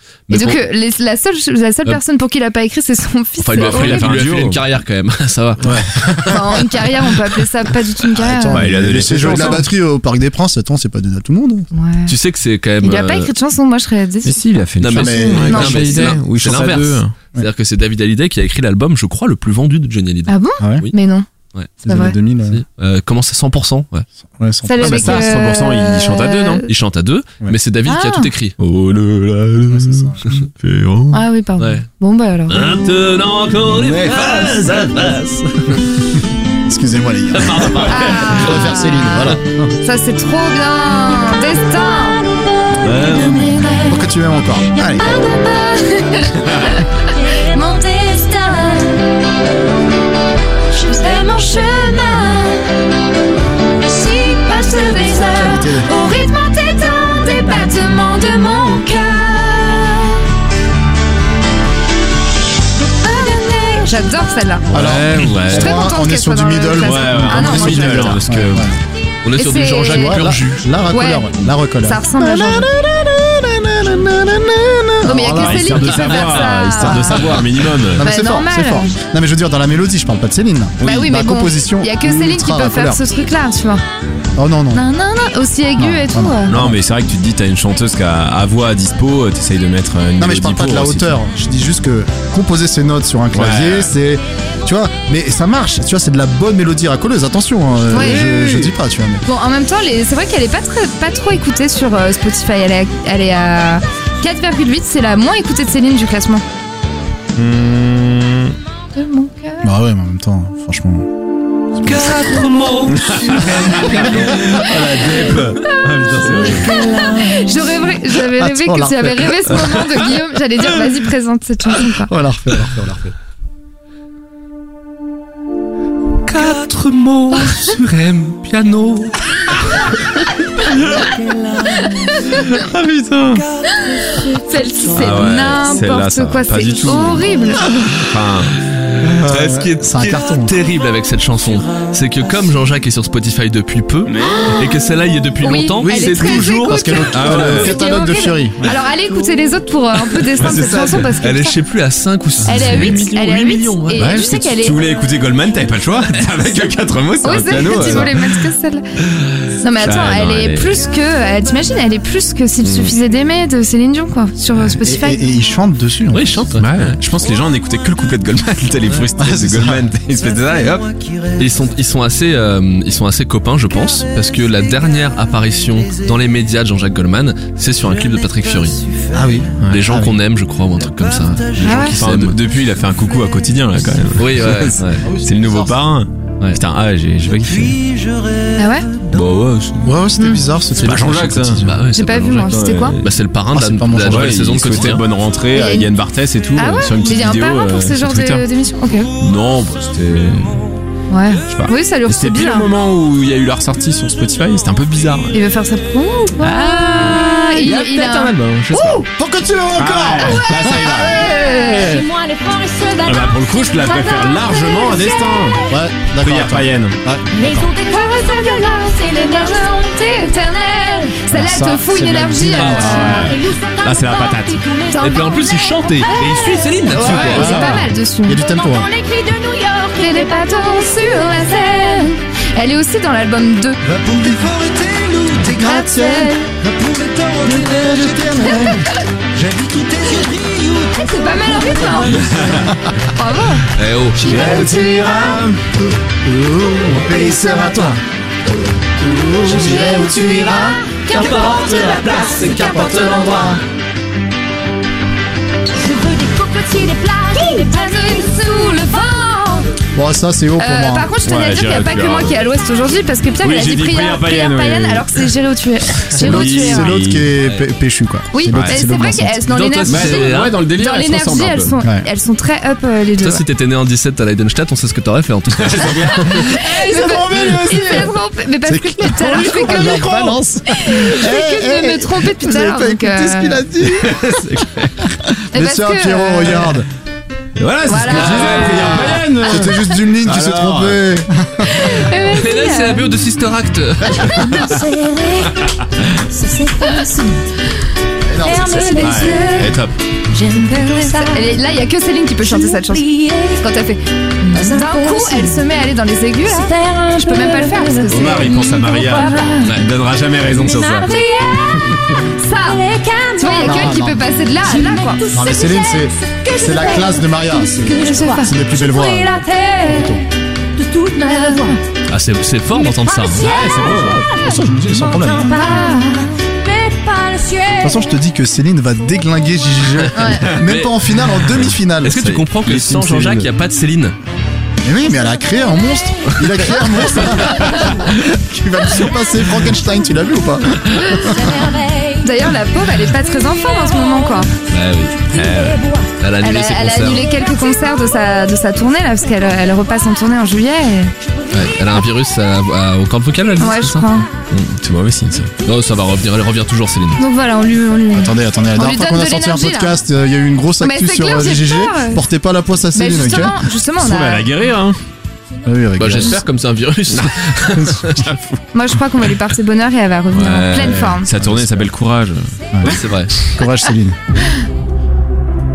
Et Mais donc, bon, euh, les- la seule, la seule Euh, personne pour qui il a pas écrit, c'est son fils. enfin, il lui a C'est fait, il a fait- horrible. il lui a duo. fait une carrière quand même. hein, ça va. Enfin, une carrière, on peut appeler ça pas du tout une carrière. Attends, Ouais, il a laissé jouer de la chansons. batterie au Parc des Princes. Attends, c'est pas donné à tout le monde. Ouais. Tu sais que c'est quand même. Il a pas euh, écrit de chanson, moi je serais Mais déçue. si, il a fait une Non, mais- chanson Non, avec mais Johnny c'est Hallyday, l'in- où il c'est chante à l'inverse. deux. C'est-à-dire que c'est David Hallyday qui a écrit l'album, je crois, le plus vendu de Johnny Hallyday. Ah bon Ah ouais Oui. Mais non. Ouais. C'est pas vrai. 2000. euh, Euh, comment c'est 100% ouais. ouais, sans- Celle bah avec, ça, euh, 100%, il chante à deux, non Il chante à deux, Ouais. mais c'est David qui a Ah. tout écrit. Oh le la le, Ouais, c'est ça. Ferrand. Ah oui, pardon. Ouais. Bon bah alors. Maintenant qu'on est Ouais. face à face. Excusez-moi les gars. Ah, Je vais faire Céline, voilà. Ça c'est trop bien. Destin. Pourquoi tu m'aimes encore Allez. Mon destin, je fais mon chemin. Et si Au rythme entêtant des battements de mon cœur. J'adore celle-là. Ouais, Je suis ouais. très On- contente on est qu'elle sur soit du dans le middle, classement. ouais, ouais, ah on non, est moi, sur du j'adore. middle, parce que- On est sur du c'est- Jean-Jacques Ouais, pur la, jus. la Ouais. racoleur, ouais, la racoleur. Ça ressemble à Jean-Jacques. Non, mais il y a Voilà, que Céline Histoire qui de peut faire ça. savoir, Ah, histoire de savoir, minimum. Non, mais Bah, c'est fort, normal. c'est fort. Non, mais je veux dire, dans la mélodie, je parle pas de Céline. Bah oui, dans mais la bon, composition. il y a que Céline qui ultra peut faire racoleur. ce truc-là, tu vois. Oh non, non. Non, non, non, aussi aigu Non, et non, tout. non. euh. Non, mais c'est vrai que tu te dis, t'as une chanteuse qui a à voix à dispo, euh, t'essayes de mettre une. Non mais je parle pas de mélodie pour euh, la aussi, tu hauteur, je dis juste que composer ses notes sur un clavier, Ouais. c'est tu vois, mais ça marche, tu vois, c'est de la bonne mélodie racoleuse, attention, hein, Ouais. je, je dis pas, tu vois. mais- Bon, en même temps, les- c'est vrai qu'elle est pas, très- pas trop écoutée sur euh, Spotify. Elle est, à- elle est à 4,8, c'est la moins écoutée de Céline du classement. De mon cœur. Bah ouais, mais en même temps, franchement. Quatre mots. Ah, J'aurais vrai- J'avais rêvé Attends, on que la tu avais rêvé ce moment de Guillaume. J'allais dire, vas-y, présente cette chanson. Quoi. On la refait, on la refait, on la refait. Quatre mots. Sur un piano. Ah, Celle-ci, c'est Ah ouais, celle-là, ça va n'importe quoi. pas du C'est tout. horrible. Enfin, Ouais, ce qui est, c'est un ce qui est carton. terrible avec cette chanson, c'est que comme Jean-Jacques est sur Spotify depuis peu, et que celle-là y est depuis Oui, longtemps, elle est c'est très toujours. écoute. Parce que ah ouais. Le C'est catalogue de horrible. Fury. Alors, allez écouter les autres pour euh, un peu descendre cette chanson parce que. elle est, je putain, sais plus, à 5 ou 6. elle est à 8. Elle est à 8. et ouais, tu si sais qu'elle tu- est. tu voulais écouter Goldman, t'avais pas le choix. Avec que quatre mots sur Ouais, un c'est- piano. tu euh, voulais mettre que celle-là. Non mais attends, Ah, non, elle, est elle est- Mm. plus que. euh, T'imagines, elle est plus que s'il suffisait d'aimer de Céline Dion quoi sur euh, Et, Spotify. et- et il chante dessus. en Oui, fait. je chante. Ouais, je pense que les gens n'écoutaient que le couplet de Goldman. T'as les frustrés de Goldman, t'as- ils se faisaient ça et hop. Ils sont, ils sont assez, euh, ils sont assez copains, je pense, parce que la dernière apparition dans les médias de Jean-Jacques Goldman, c'est sur un clip de Patrick Fury. Ah oui. Des gens qu'on aime, je crois, ou un truc comme ça. Des gens Ah ouais. qui Enfin, de- s'aiment. depuis, il a fait un coucou à quotidien là quand même. Oui, ouais, ouais. C'est le nouveau parrain. Ouais. Putain, ah, j'ai j'ai pas kiffé. Ah ouais, Bon, Bah, ouais, Ouais, ouais, Hmm. c'était bizarre ce pas Jean-Jacques, ça. Bah ouais, j'ai c'est pas pas vu moi. Jean-Jacques. C'était quoi Bah, c'est le parrain Ah, de la, c'est pas mon de la Jean-Jacques, nouvelle saison de c'était quotidien. bonne rentrée Il y à a une- Yann Barthès et tout Ah euh, ouais, sur une mais il petite y a un vidéo parrain euh, pour ce sur genre Twitter. de- Oh, d'émission. Ok. Non, bah, c'était Ouais. je sais pas. Oui, ça lui ressemble C'était pile bien. le moment où il y a eu la ressortie sur Spotify, c'était un peu bizarre. Il veut faire ça pour moi ou quoi Ah, il, il a. hein. un- Pour continuer encore Ah, là, ça y va. Chez moi, les forêts se Ah bah, pour le coup, je la préfère largement à destin. Ouais, Prière d'accord. païenne. Les ondes des corps de violence et les berges ont éternelles. Celle-là te fout une énergie. bizarre, euh, Bah, Là, Ah, c'est la patate. Et puis en plus, il chante et, et il suit Céline là-dessus. Ouais. quoi. C'est pas mal dessus. Il y a du tempo. hein. les cris de New York Et les bâtons sur la scène. Elle est aussi dans l'album 2. La poule des forêts, t'es loup, t'es gratte-ciel. La poule des torts, t'es neige éternelle. J'habite tous tes yeux brillent. C'est pas mal en rythme. hein. Bravo. Eh oh, Là où tu iras, mon pays sera toi. Je dirai où tu iras, qu'importe la place et qu'importe l'endroit. Je veux des cocotiers, des plages, des palmiers sous le vent. Bon, ça c'est haut pour Euh, moi. par hein. contre, je tenais Ouais, à dire qu'il n'y a j'irai pas plus que moi loin. qui est à l'ouest aujourd'hui parce que Pierre Oui, il a j'ai dit prière, prière, oui, païenne oui, oui. alors que c'est gérer au tuer. Gérer au l'autre- tuer. C'est Ouais. l'autre qui est pé- péchu quoi. Oui, l'autre, mais c'est l'autre vrai euh, enceinte. qu'elles dans Dans ta l'énergie. société, hein. Ouais, dans le délire, Dans elles se ressemblent l'énergie, un elles peu. sont, Ouais. elles sont très up euh, les deux. Toi, si t'étais né en 17 à Leidenstadt, on sait ce que t'aurais fait en tout cas. Il s'est trompé, il s'est trompé. Mais parce que depuis tout à l'heure, euh, je fais que La je balance. Eh, fais que de me tromper depuis tout à l'heure. donc, euh, dit mais Mais parce tiens, que, Pierrot, euh, regarde Voilà, c'est Voilà. ce que je disais, prière païenne. C'était juste d'une ligne qui s'est Alors, trompée euh, Mais là, c'est la bio de Sister Act. Ah. Fermez les yeux, Ouais, et top. j'aimerais ça. elle est- Là, il n'y a que Céline qui peut chanter cette chanson. Oublier, Quand elle fait. D'un coup, elle se met à aller dans les aigus. là. faire un Je peux même pas le faire parce que Omar, c'est. il pense à Maria. Il donnera jamais raison sur ça. Ça Tu vois, il n'y a Non, qu'elle qui non. peut passer de là à là, quoi. Non mais Céline, c'est c'est la classe de Maria C'est je sois. c'est les plus belles voix Et la terre de toute ma voix. Ah, c'est c'est fort d'entendre ça. Ciel ça je me dis, sans problème De pas, mais pas le ciel. toute façon, je te dis que Céline va déglinguer Gigi Même Mais- pas en finale, en demi-finale Est-ce que tu comprends que les sans Céline. Jean-Jacques, il n'y a pas de Céline Mais oui, mais elle a créé un monstre Il a créé un monstre Qui va le surpasser Frankenstein, tu l'as vu ou pas merveille D'ailleurs, la pauvre, elle est pas très en forme en ce moment, quoi. Bah oui. Elle a annulé Elle a, ses elle a concerts. annulé quelques concerts de sa, de sa tournée, là, parce qu'elle elle repasse en tournée en juillet. Ouais, elle a un virus à- à- aux cordes vocales, elle et- dit, Ouais, Ah, c'est je ça crois. C'est mauvais signe ça. Non, ça va revenir. Elle revient toujours, Céline. Donc voilà, on lui. On lui... bah, Attendez, attendez, la On dernière lui fois donne qu'on a de sorti un l'énergie, là. podcast, euh, il y a eu une grosse Mais actu c'est sur clair, euh, j'ai GGG. peur. Portez pas la poisse à Bah Céline, ok justement, justement, on On va a- la guérir, hein. Ah oui, avec Bah, la- j'espère, comme c'est un virus. moi je crois qu'on va lui partir bonheur et elle va revenir Euh, en pleine forme. Sa tournée s'appelle Courage. Oui, c'est vrai. Courage, Céline.